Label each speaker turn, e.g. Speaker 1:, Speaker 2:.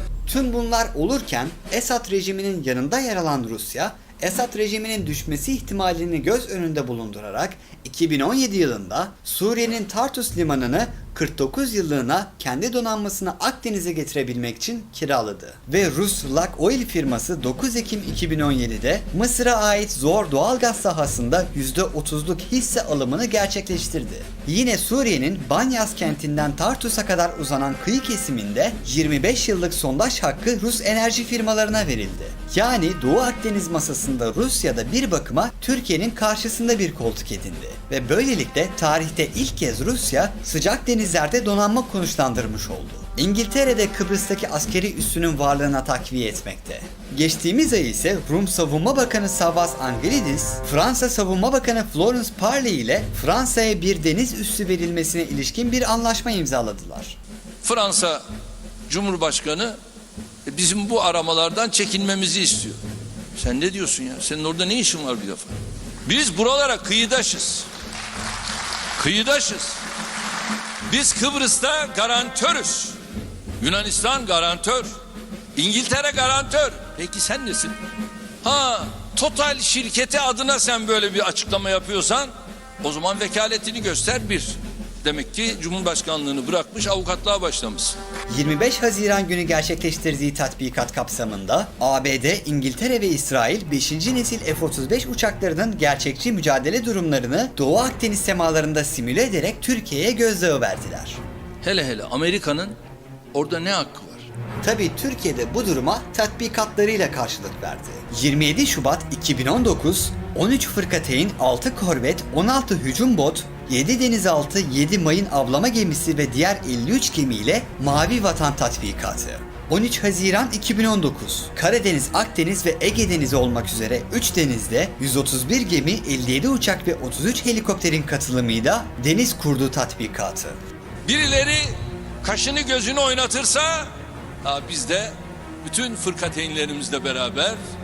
Speaker 1: Tüm bunlar olurken Esad rejiminin yanında yer alan Rusya, Esad rejiminin düşmesi ihtimalini göz önünde bulundurarak 2017 yılında Suriye'nin Tartus limanını 49 yıllığına kendi donanmasını Akdeniz'e getirebilmek için kiraladı. Ve Rus Lak Oil firması 9 Ekim 2017'de Mısır'a ait zor doğal gaz sahasında %30'luk hisse alımını gerçekleştirdi. Yine Suriye'nin Banyas kentinden Tartus'a kadar uzanan kıyı kesiminde 25 yıllık sondaj hakkı Rus enerji firmalarına verildi. Yani Doğu Akdeniz masasında Rusya'da bir bakıma Türkiye'nin karşısında bir koltuk edindi. Ve böylelikle tarihte ilk kez Rusya sıcak denizlerde donanma konuşlandırmış oldu. İngiltere de Kıbrıs'taki askeri üssünün varlığına takviye etmekte. Geçtiğimiz ay ise Rum Savunma Bakanı Savas Angelidis, Fransa Savunma Bakanı Florence Parly ile Fransa'ya bir deniz üssü verilmesine ilişkin bir anlaşma imzaladılar.
Speaker 2: Fransa Cumhurbaşkanı e, bizim bu aramalardan çekinmemizi istiyor. Sen ne diyorsun ya? Senin orada ne işin var bir defa? Biz buralara kıyıdaşız. Kıyıdaşız. Biz Kıbrıs'ta garantörüz. Yunanistan garantör. İngiltere garantör. Peki sen nesin? Ha, Total şirketi adına sen böyle bir açıklama yapıyorsan o zaman vekaletini göster bir. Demek ki Cumhurbaşkanlığını bırakmış avukatlığa başlamış.
Speaker 1: 25 Haziran günü gerçekleştirdiği tatbikat kapsamında ABD, İngiltere ve İsrail 5. nesil F-35 uçaklarının gerçekçi mücadele durumlarını Doğu Akdeniz semalarında simüle ederek Türkiye'ye gözdağı verdiler.
Speaker 2: Hele hele Amerika'nın orada ne hakkı var?
Speaker 1: Tabi Türkiye'de bu duruma tatbikatlarıyla karşılık verdi. 27 Şubat 2019, 13 fırkateyn, 6 korvet, 16 hücum bot, 7 denizaltı, 7 mayın avlama gemisi ve diğer 53 gemiyle Mavi Vatan tatbikatı. 13 Haziran 2019, Karadeniz, Akdeniz ve Ege Denizi olmak üzere 3 denizde 131 gemi, 57 uçak ve 33 helikopterin katılımıyla Deniz Kurdu tatbikatı.
Speaker 2: Birileri kaşını gözünü oynatırsa biz de bütün fırkateynlerimizle beraber